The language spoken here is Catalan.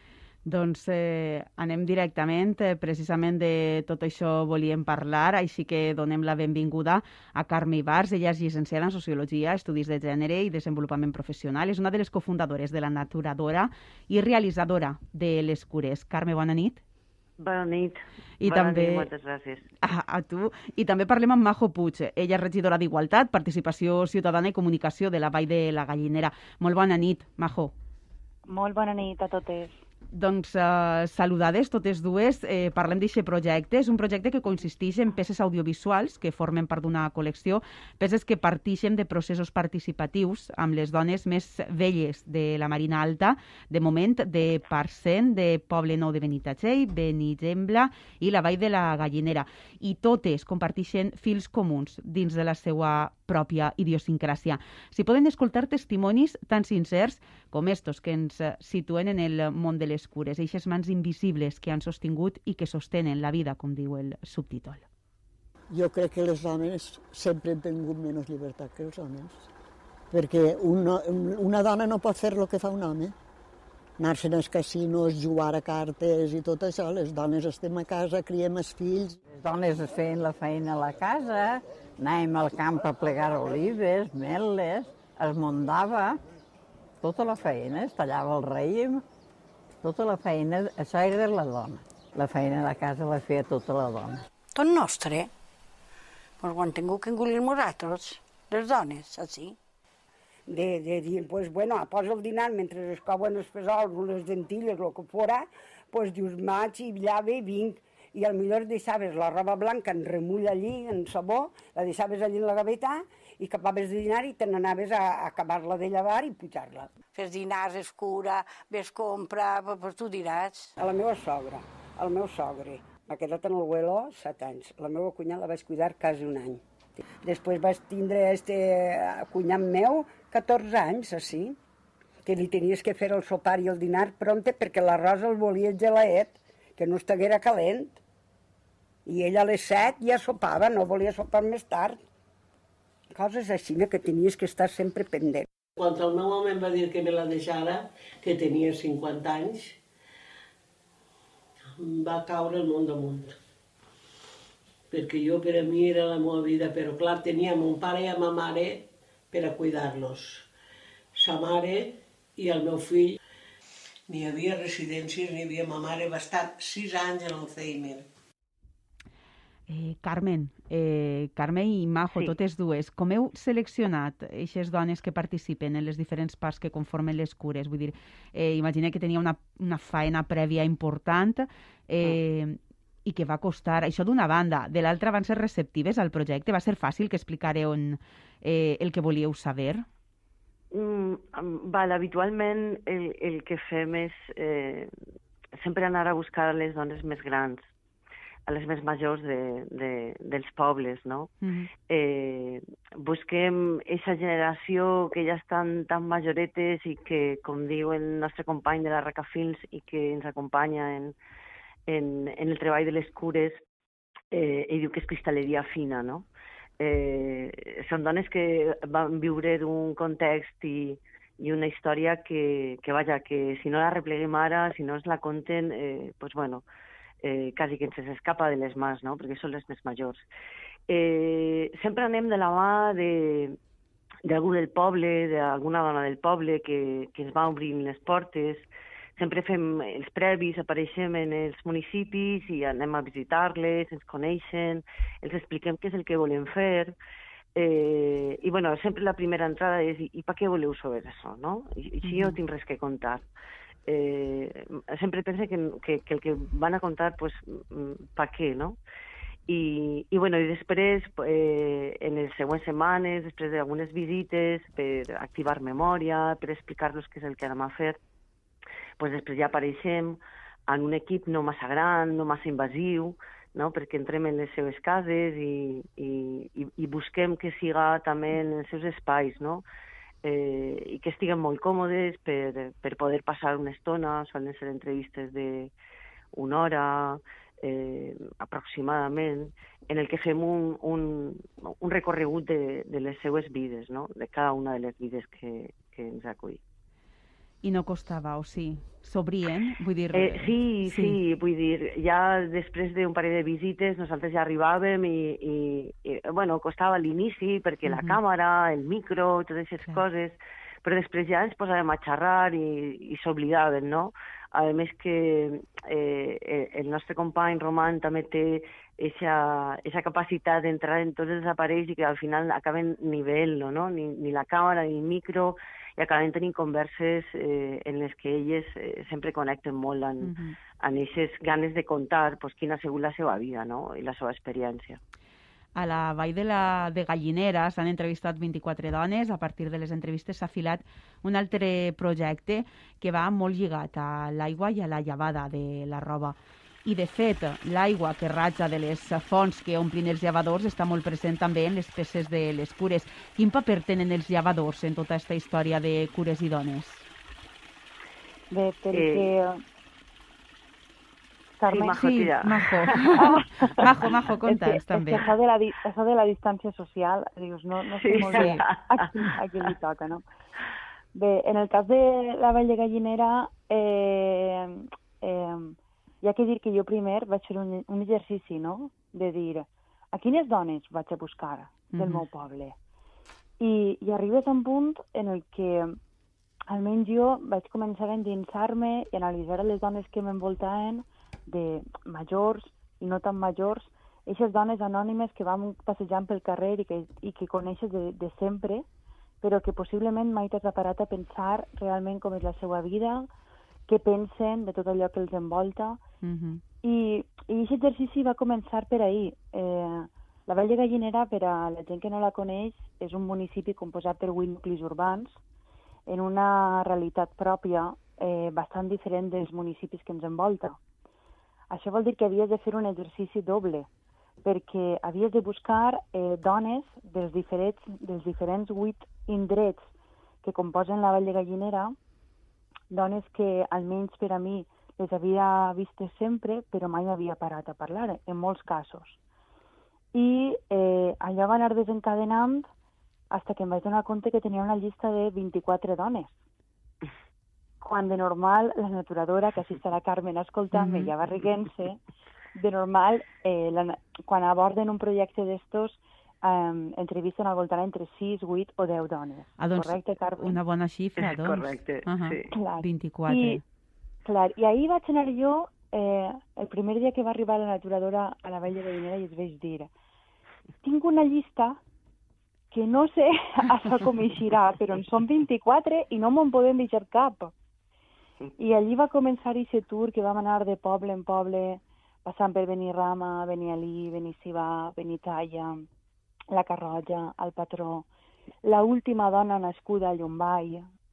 Doncs eh, anem directament, eh, precisament de tot això volíem parlar, així que donem la benvinguda a Carme Ibars. Ella és llicenciada en Sociologia, Estudis de Gènere i Desenvolupament Professional. És una de les cofundadores de la Naturadora i realitzadora de les cures. Carme, bona nit. Bona nit. I bona també... nit, moltes gràcies. A, a tu. I també parlem amb Majo Puig. Ella és regidora d'Igualtat, Participació Ciutadana i Comunicació de la Vall de la Gallinera. Molt bona nit, Majo. Molt bona nit a totes. Doncs eh, saludades totes dues. Eh, parlem d'aquest projecte. És un projecte que consisteix en peces audiovisuals que formen part d'una col·lecció, peces que partixen de processos participatius amb les dones més velles de la Marina Alta, de moment de Parcent, de Poble Nou de Benitatxell, Benigembla i la Vall de la Gallinera. I totes comparteixen fils comuns dins de la seva pròpia idiosincràsia. S'hi poden escoltar testimonis tan sincers com estos que ens situen en el món de les cures, eixes mans invisibles que han sostingut i que sostenen la vida, com diu el subtítol. Jo crec que les dones sempre han tingut menys llibertat que els homes, perquè una, una dona no pot fer el que fa un home. Anar-se'n als casinos, jugar a cartes i tot això. Les dones estem a casa, criem els fills. Les dones feien la feina a la casa, anàvem al camp a plegar olives, meles, es muntava, tota la feina, es tallava el raïm, tota la feina, això era de la dona. La feina de la casa la feia tota la dona. Tot nostre. Pues quan tingut que engolir nosaltres, les dones, així. De, de dir, pues, bueno, posa el dinar mentre es couen els fesols o les dentilles, el que fora, pues dius, maig i llave i vinc. I al millor deixaves la roba blanca en remull allí, en sabó, la deixaves allí en la gaveta i acabaves de dinar i te n'anaves a, a acabar-la de llevar i pujar-la. Fes dinars, es cura, ves compra, pues tu diràs. A la meva sogra, al meu sogre, m'ha quedat en el huelo set anys. La meva cunyada la vaig cuidar quasi un any. Després vaig tindre este cunyat meu 14 anys, així, que li tenies que fer el sopar i el dinar pronte perquè l'arròs el volia gelaet, que no estiguera calent. I ella a les 7 ja sopava, no volia sopar més tard. Coses així que tenies que estar sempre pendent. Quan el meu home em va dir que me la deixara, que tenia 50 anys, em va caure el món damunt. Perquè jo per a mi era la meva vida, però clar, tenia mon pare i ma mare per a cuidar-los. Sa mare i el meu fill. Ni hi havia residències, ni hi havia ma mare, va estar sis anys en Alzheimer. Eh, Carmen, eh, Carme i Majo, Sí. totes dues, com heu seleccionat aquestes dones que participen en les diferents parts que conformen les cures? Vull dir, eh, imagina que tenia una, una faena prèvia important eh, i que va costar, això d'una banda, de l'altra van ser receptives al projecte, va ser fàcil que explicareu eh, el que volíeu saber? Mm, val, habitualment el, el que fem és eh, sempre anar a buscar les dones més grans, a les més majors de, de, dels pobles, no? Mm -hmm. eh, busquem aquesta generació que ja estan tan majoretes i que, com diu el nostre company de la Racafils i que ens acompanya en, en, en el treball de les cures, eh, ell diu que és cristalleria fina, no? Eh, són dones que van viure d'un context i, i una història que, que, vaja, que si no la repleguem ara, si no ens la conten, eh, pues bueno, eh, quasi que ens escapa de les mans, no? perquè són les més majors. Eh, sempre anem de la mà de d'algú del poble, d'alguna dona del poble que, que ens va obrint les portes. Sempre fem els previs, apareixem en els municipis i anem a visitar-les, ens coneixen, els expliquem què és el que volem fer. Eh, I, bueno, sempre la primera entrada és i, i per què voleu saber això, no? I, si jo tinc res que contar. Eh, sempre pense que, que, que el que van a contar, pues, per què, no? I, i, bueno, i després, eh, en les següents setmanes, després d'algunes visites, per activar memòria, per explicar-los què és el que anem a fer, pues després ja apareixem en un equip no massa gran, no massa invasiu, no? perquè entrem en les seves cases i, i, i, i busquem que siga també en els seus espais, no? Eh, i que estiguen molt còmodes per, per poder passar una estona, solen ser entrevistes de hora eh, aproximadament, en el que fem un, un, un recorregut de, de les seues vides, no? de cada una de les vides que, que ens acull. I no costava, o sí? S'obrien? Vull dir... Eh, sí, sí, sí, vull dir, ja després d'un parell de visites nosaltres ja arribàvem i, i, i bueno, costava l'inici perquè la Mhm. càmera, el micro, totes aquestes Clar. coses, però després ja ens posàvem a xerrar i, i s'oblidaven, no? A més que eh, el nostre company Roman també té esa, esa capacitat d'entrar en tots els aparells i que al final acaben nivell, no? Ni, ni la càmera ni el micro i acaben tenint converses eh, en les que elles eh, sempre connecten molt en, Mhm. en aquestes ganes de contar pues, quina ha sigut la seva vida no? i la seva experiència. A la Vall de la de Gallinera s'han entrevistat 24 dones. A partir de les entrevistes s'ha filat un altre projecte que va molt lligat a l'aigua i a la llevada de la roba. I, de fet, l'aigua que ratja de les fonts que omplin els llevadors està molt present també en les peces de les cures. Quin paper tenen els llevadors en tota aquesta història de cures i dones? Bé, perquè... Sí, Majo, sí, tira. Majo. Majo, Majo, conta'ns, és que, també. És que això de, la, això de la distància social, dius, no, no sé Sí, molt bé a qui, a qui li toca, no? Bé, en el cas de la Vall de Gallinera, eh, eh, hi ha que dir que jo primer vaig fer un, un exercici, no?, de dir, a quines dones vaig a buscar del Mhm. meu poble? I, I arribes a un punt en el que almenys jo vaig començar a endinsar-me i analitzar les dones que m'envoltaven de majors i no tan majors, aquestes dones anònimes que vam passejant pel carrer i que, i que coneixes de, de sempre, però que possiblement mai t'has parat a pensar realment com és la seva vida, què pensen de tot allò que els envolta. Mhm. I, i aquest exercici va començar per ahir. Eh, la Vall de Gallinera, per a la gent que no la coneix, és un municipi composat per vuit nuclis urbans en una realitat pròpia eh, bastant diferent dels municipis que ens envolta. Això vol dir que havies de fer un exercici doble, perquè havies de buscar eh, dones dels diferents, dels diferents vuit indrets que composen la Vall de Gallinera, dones que almenys per a mi les havia vistes sempre, però mai havia parat a parlar, en molts casos. I eh, allò va anar desencadenant fins que em vaig donar compte que tenia una llista de 24 dones. Quan de normal la naturadora, que així està la Carmen escoltant-me, Mhm. ja va riguent-se, de normal, eh, la, quan aborden un projecte d'estos, eh, entrevisten al voltant entre 6, 8 o 10 dones. Ah, doncs, Correcte, Carmen? una bona xifra, doncs. Correcte, Ahà. sí. Clar. 24. I, clar, i ahir vaig anar jo, eh, el primer dia que va arribar la naturadora a la Vall de Gallinera i es vaig dir tinc una llista que no sé això com eixirà, però en són 24 i no me'n podem deixar cap. I allí va començar aquest tour que vam anar de poble en poble, passant per Benirrama, Benialí, Benissibà, Benitalla, la Carroja, el Patró, la última dona nascuda a Llombai